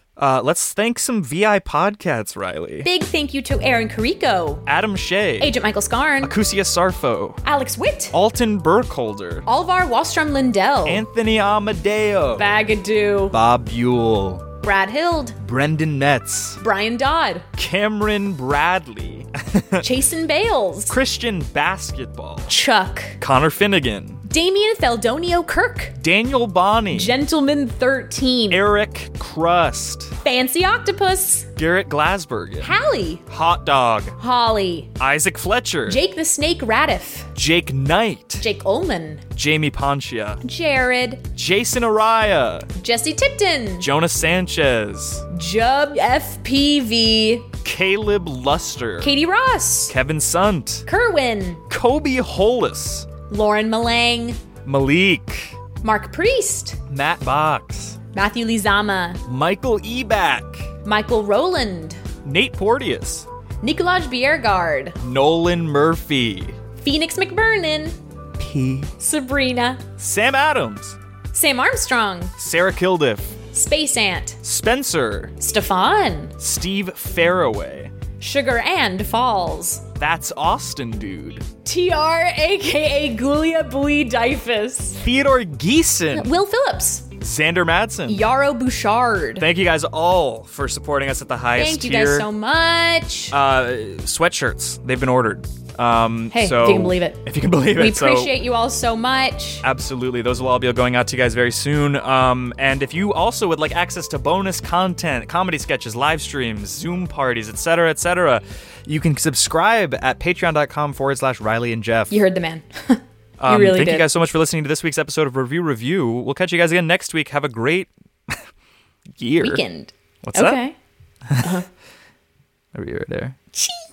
uh, let's thank some VI podcasts, Riley. Big thank you to Aaron Carrico, Adam Shea. Agent Michael Scarn, Akusia Sarfo. Alex Witt, Alton Burkholder. Alvar Wallstrom Lindell, Anthony Amadeo. Bagadoo, Bob Buell, Brad Hild, Brendan Metz, Brian Dodd, Cameron Bradley, Jason Bales, Christian Basketball, Chuck, Connor Finnegan, Damian Feldonio Kirk, Daniel Bonney, Gentleman 13, Eric Crust, Fancy Octopus, Garrett Glasbergen, Hallie, Hot Dog, Holly, Isaac Fletcher, Jake the Snake Radiff, Jake Knight, Jake Ullman, Jamie Ponchia, Jared, Jason Araya, Jesse Tipton, Jonas Sanchez, Jub FPV, Caleb Luster, Katie Ross, Kevin Sunt, Kerwin, Kobe Hollis, Lauren Malang, Malik, Mark Priest, Matt Box, Matthew Lizama, Michael Eback, Michael Rowland, Nate Porteous, Nikolaj Biergard, Nolan Murphy, Phoenix McBurnan, P. Sabrina, Sam Adams, Sam Armstrong, Sarah Kildiff, Space Ant, Spencer, Stefan, Steve Faraway. Sugar and Falls, That's Austin, dude. TR aka Gulia Bui Dyfus, Theodore Geeson, Will Phillips, Xander Madsen. Yaro Bouchard. Thank you guys all for supporting us at the highest Thank you tier. guys so much. Uh, sweatshirts, they've been ordered. Um, Hey, so if you can believe it. If you can believe we it. so- appreciate you all so much. Absolutely. Those will all be going out to you guys very soon. Um, and if you also would like access to bonus content, comedy sketches, live streams, Zoom parties, etc., etc., you can subscribe at patreon.com forward slash Riley and Jeff. You heard the man. Um, really thank you did. guys so much for listening to this week's episode of Review Review. We'll catch you guys again next week. Have a great year. Weekend. What's Okay. that? Are we right there?